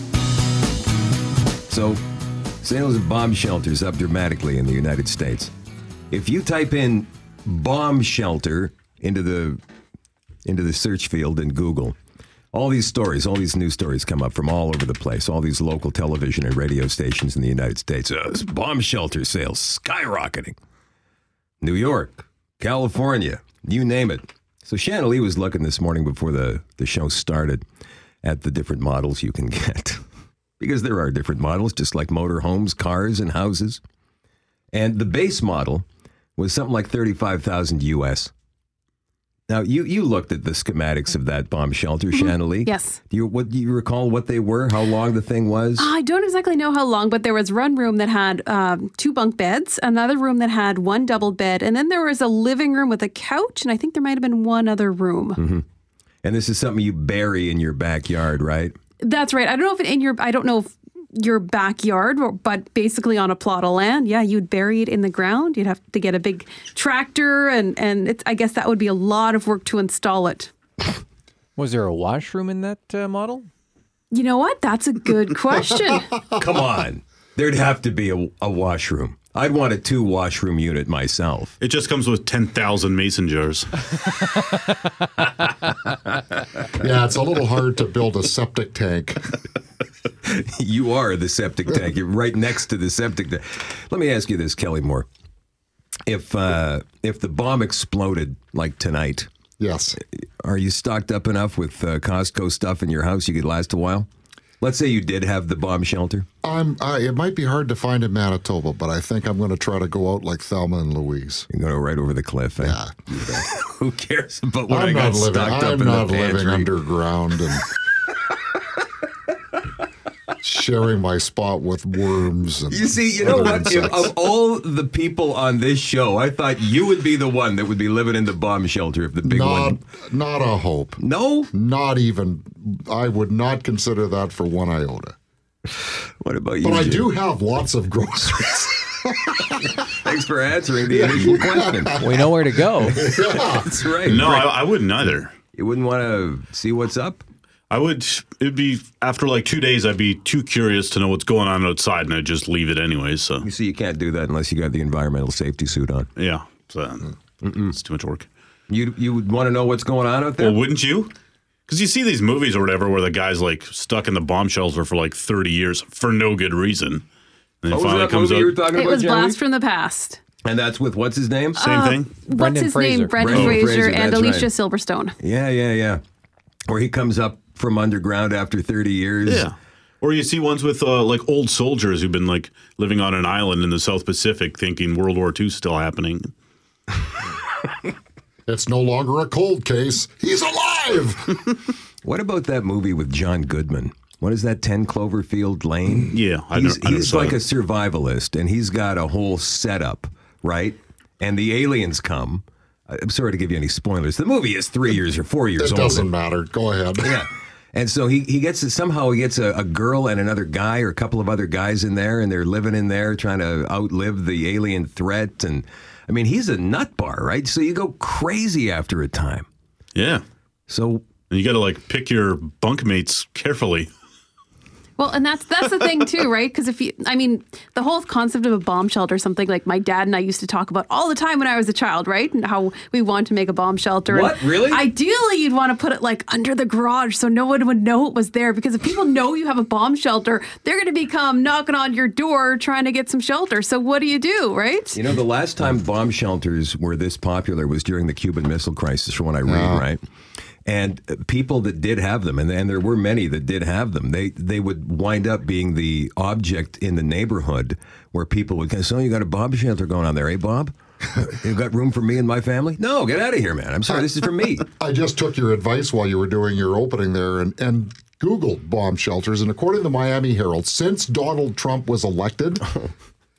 So, sales of bomb shelters up dramatically in the United States. If you type in bomb shelter into the into the search field in Google, all these stories, all these news stories come up from all over the place, all these local television and radio stations in the United States. Uh, bomb shelter sales skyrocketing. New York, California, you name it. So Shannon Lee was looking this morning before the, the show started at the different models you can get. because there are different models, just like motor homes, cars, and houses. And the base model was something like 35,000 US. Now, you, you looked at the schematics of that bomb shelter, Shannon Lee. Yes. Uh, Do you, what, do you recall what they were, how long the thing was? I don't exactly know how long, but there was one room that had um, two bunk beds, another room that had one double bed, and then there was a living room with a couch, and I think there might have been one other room. And this is something you bury in your backyard, right? That's right. I don't know if it in your I don't know if your backyard, or- but basically on a plot of land, yeah, you'd bury it in the ground. You'd have to get a big tractor, and and it's, I guess that would be a lot of work to install it. Was there a washroom in that uh, model? You know what? That's a good question. Come on. There'd have to be a, a washroom. I'd want a two washroom unit myself. It just comes with 10,000 mason jars. Yeah, it's a little hard to build a septic tank. you are the septic tank. You're right next to the septic tank. Let me ask you this, Kelly Moore. If uh, if the bomb exploded like tonight, Yes. are you stocked up enough with uh, Costco stuff in your house you could last a while? Let's say you did have the bomb shelter. I'm, I, it might be hard to find in Manitoba, but I think I'm going to try to go out like Thelma and Louise. You're going to right over the cliff. eh? Yeah. Who cares about what I'm I got not living, stocked up I'm in not the pantry? living underground and sharing my spot with worms. And You see, you know other what? If, insects. of all the people on this show, I thought you would be the one that would be living in the bomb shelter if the big not, one. not a hope. No? Not even, I would not consider that for one iota. What about you? But I Jim? do have lots of groceries. Thanks for answering the initial question. We know where to go. That's right. No, Right. I, I wouldn't either. you wouldn't want to see what's up. I would, it'd be, after like two days, I'd be too curious to know what's going on outside and I'd just leave it anyway. So, You see, you can't do that unless you got the environmental safety suit on. yeah. So, it's too much work. You you would want to know what's going on out there. Well, wouldn't you? Because you see these movies or whatever where the guy's like stuck in the bomb shelter for like 30 years for no good reason. And then what was finally that comes movie out. you were talking it about, was Jen Lee? blast Uh, from the past. And that's with what's his name? Same thing. What's Brendan his Fraser. name? Brendan, Brendan Fraser, Fraser, and that's Alicia right. Silverstone. Yeah, yeah, yeah. Where he comes up from underground after 30 years. Yeah. Or you see ones with uh, like old soldiers who've been like living on an island in the South Pacific thinking World War II's still happening. it's no longer a cold case. He's alive. What about that movie with John Goodman? What is that, 10 Cloverfield Lane? Mm, Yeah, I he's, never- I never he's saw like it. a survivalist, and he's got a whole setup, right? And the aliens come. I'm sorry to give you any spoilers. The movie is three years or four years It old. doesn't matter. Go ahead. Yeah. And so he, he gets somehow he gets a, a girl and another guy or a couple of other guys in there and they're living in there trying to outlive the alien threat and I mean he's a nut bar, right? So you go crazy after a time. Yeah. So And you got to like pick your bunkmates carefully. Well, and that's that's the thing too, right? Because if you, I mean, the whole concept of a bomb shelter, is something like my dad and I used to talk about all the time when I was a child, right? And how we want to make a bomb shelter. And What? Really? Ideally, you'd want to put it like under the garage so no one would know it was there. Because if people know you have a bomb shelter, they're going to become knocking on your door trying to get some shelter. So what do you do, right? You know, the last time bomb shelters were this popular was during the Cuban Missile Crisis, from what I read, right? And uh, people that did have them, and, and there were many that did have them, they they would wind up being the object in the neighborhood where people would go, "So you got a bomb shelter going on there, eh, Bob? you got room for me and my family? No, get out of here, man. I'm sorry, this is for me." I just took your advice while you were doing your opening there and, and Googled bomb shelters. And according to the Miami Herald, since Donald Trump was elected,